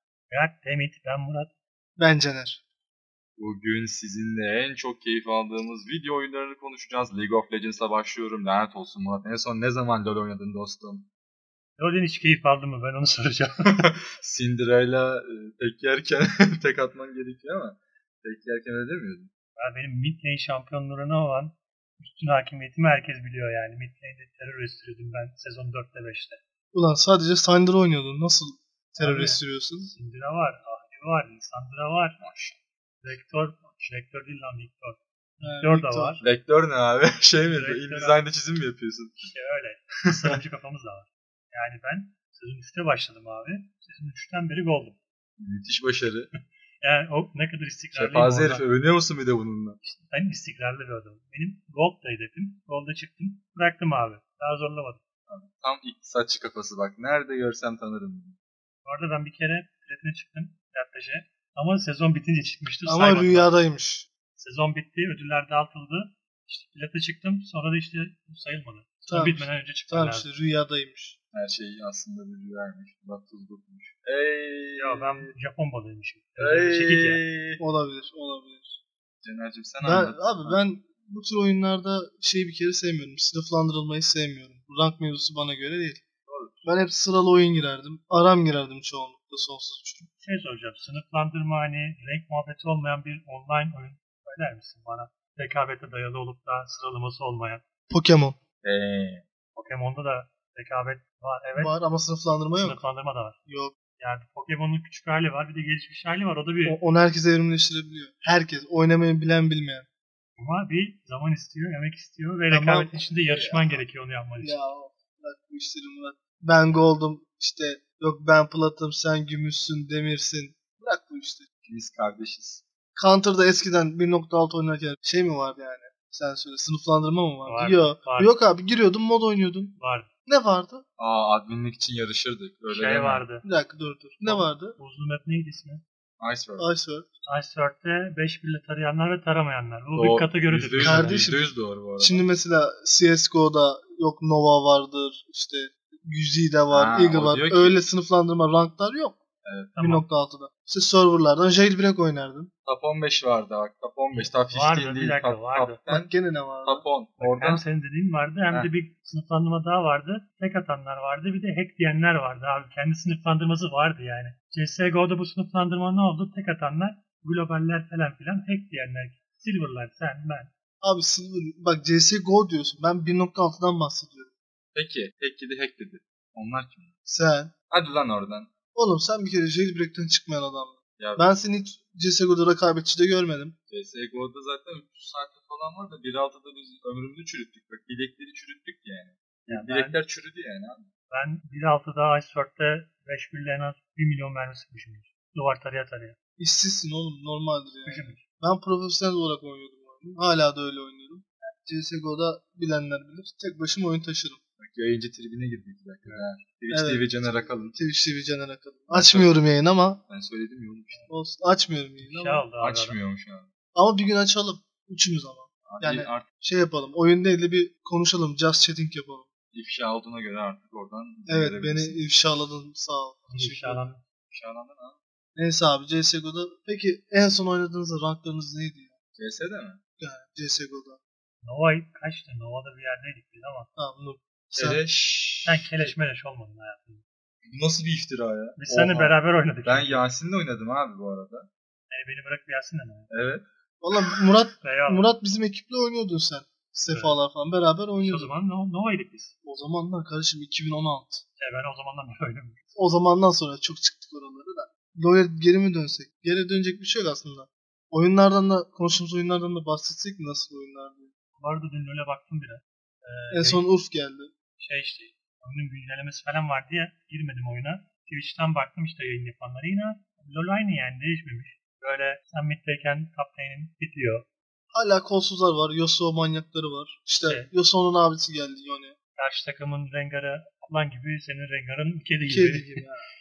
Berk, Demit, ben Murat. Ben Caner. Bugün sizinle en çok keyif aldığımız video oyunlarını konuşacağız. League of Legends'a başlıyorum. Lanet olsun Murat. En son ne zaman LoL oynadın dostum? LoL'ün hiç keyif aldın mı? Ben onu soracağım. Cinderella e, tek yerken tek atman gerekiyor ama tek yerken öyle demiyordun. Ya benim mid lane şampiyonluğuna olan üstün hakimiyetimi herkes biliyor yani. Mid lane'de terör östürdüm ben sezon 4'te 5'te. Ulan sadece Syndra oynuyordun. Nasıl terör Abi. estiriyorsun? Sindira var, Ahri var, Lisandra var. Vektör, Vektör değil lan Victor. Victor da Victor. var. Vektör ne abi? Şey mi? Vektör InDesign'da çizim mi yapıyorsun? İşte öyle. Sarıcı kafamız da var. Yani ben sezon 3'te başladım abi. Sezon 3'ten beri goldum. Müthiş başarı. Yani o ne kadar istikrarlıyım. Şefazi orada. herif övünüyor musun bir de bununla? Ben istikrarlı bir adamım. Benim gold'da hedefim. Gold'a çıktım. Bıraktım abi. Daha zorlamadım. Tam iktisatçı kafası bak. Nerede görsem tanırım. Bu arada ben bir kere platine çıktım. Plateje. Ama sezon bitince çıkmıştı. Ama saymadım. rüyadaymış. Sezon bitti. Ödüller dağıtıldı. İşte plate çıktım. Sonra da işte bu sayılmadı. Sezon Tamam işte. bitmeden önce çıktı. Tamam işte lazım. rüyadaymış. Her şeyi aslında bir rüyaymış. Bak tuz dokunmuş. Ey Ya ben Japon balığıymışım. Ee, Ey. Çekik ya. Olabilir, olabilir. Cener'cim sen Ben, anlat. abi ben bu tür oyunlarda şeyi bir kere sevmiyorum. Sınıflandırılmayı sevmiyorum. Bu rank mevzusu bana göre değil. Ben hep sıralı oyun girerdim. Aram girerdim çoğunlukla sonsuz uçtum. Şey soracağım. Sınıflandırma hani renk muhabbeti olmayan bir online oyun söyler misin bana? Rekabete dayalı olup da sıralaması olmayan. Pokemon Ey. Pokemon'da da rekabet var. Evet. var ama sınıflandırma yok. Sınıflandırma da var. Yok. Yani Pokemon'un küçük hali var. Bir de gelişmiş hali var. O da bir O- Onu herkes evrimleştirebiliyor. Herkes. Oynamayı bilen bilmeyen. Ama bir zaman istiyor, emek istiyor ve Tamam. rekabetin içinde yarışman gerekiyor onu yapman için. Ya bak bu işleri Murat. Ben goldum işte yok ben platım sen gümüşsün demirsin. Bırak bu işleri. Biz kardeşiz. Counter'da eskiden 1.6 oynarken şey mi vardı yani? Sen söyle sınıflandırma mı vardı? Vardı, yok. vardı. Yok abi giriyordun mod oynuyordun. Var. Ne vardı? Aa adminlik için yarışırdık. Öyle şey deme. vardı. Bir dakika dur dur. Ne Tamam. vardı? Buzlu map neydi ismi? Iceberg. Ice World. Iceberg'de 5 birle tarayanlar ve taramayanlar. Bu Doğru. bir kategoridir. Yüzde yüz- Kardeşim. yüzde yüz doğru bu arada. Şimdi mesela CSGO'da yok Nova vardır işte Yüzi de var, Ha, Eagle o var. diyor ki- Öyle sınıflandırma ranklar yok. Tamam. 1.6'da. İşte serverlardan Jailbreak oynardın. Top 15 vardı bak. Top 15. Top 15 Vardı, bir değil. dakika, top, vardı. Top 10. Bak gene ne vardı? Top 10. Hem Oradan senin dediğin vardı hem de bir sınıflandırma daha vardı. Tek atanlar vardı bir de hack diyenler vardı abi. Kendi sınıflandırması vardı yani. CSGO'da bu sınıflandırma ne oldu? Tek atanlar, globaller falan filan hack diyenler. Silver'lar sen ben. Abi Silver bak CSGO diyorsun. Ben 1.6'dan bahsediyorum. peki. Hack gidi hack dedi. Onlar kim? Sen. Hadi lan oradan. Oğlum sen bir kere jailbreak'ten çıkmayan adamdın. Ya Ben seni hiç CSGO'da rekabetçi de görmedim. Ee, CSGO'da zaten 300 saat falan var da 1.6'da biz ömrümüzü çürüttük. Bak bilekleri çürüttük yani. Yani ben- Bilekler çürüdü yani abi. Ben 1.6'da Iceberg'de 5 birle en az 1 milyon mermi sıkmışımdır. Duvar taraya taraya. İşsizsin oğlum normaldir yani. Düşünün. Ben profesyonel olarak oynuyordum oyunu. Hala da öyle oynuyorum. Yani CSGO'da bilenler bilir. Tek başıma oyun taşırım. Bak yayıncı tribine girdik bir dakika. Ha. Twitch Evet. TV Caner Akalın. Twitch TV Caner Akalın. Açmıyorum yayın ama Ben söyledim ya oğlum işte. olsun. Açmıyorum yayın Şey ama. oldu abi. Açmıyormuş abi. Ama bir gün açalım. Üçümüz ama. Abi Yani- artık Şey yapalım. Oyun değil de bir konuşalım. Just chatting yapalım. ifşa olduğuna göre artık oradan Evet beni verebilirsin. ifşaladın. ifşaladın. Sağ ol. Teşekkür ederim. İnşallah. İfşalandın ha. Neyse abi CSGO'da peki en son oynadığınız ranklarınız neydi ya? CS'de mi? Yani CSGO'da. Nova kaçtı? Nova'da bir yerdeydik biz ama. Tamam Nur. Sen, Ee? Keleş. Sen keleş meleş olmadın hayatım. Bu Nasıl bir iftira ya? Biz seninle Oha. beraber oynadık. Ben Yasin'le oynadım abi bu arada. Yani beni bırak bir yersin de mi? Evet. Valla Murat Veya Murat bizim ekiple oynuyordun sen. Sefalar falan beraber o oynuyordun. zaman no, Nova'ydık biz. O zamanlar kardeşim 2016. Ya ben o zamandan beri oynamıyorum. O zamandan sonra çok çıktık oralara da. LoL'e geri mi dönsek? Geri dönecek bir şey yok aslında. Oyunlardan da konuştuğumuz oyunlardan da bahsetsek mi nasıl oyunlar diye. Bu arada dün LoL'e baktım biraz. Ee, En son Urf geldi. Şey işte. Oyunun güncellemesi falan vardı ya. Girmedim oyuna. Twitch'ten baktım işte yayın yapanlara yine. LoL aynı yani değişmemiş. Böyle sen middeyken top lane'in bitiyor. Hala kolsuzlar var. Yasuo manyakları var. İşte Evet. Yasuo'nun abisi geldi yani. karşı takımın rengarı ablan gibi senin rengarın kedi gibi. Kedi gibi.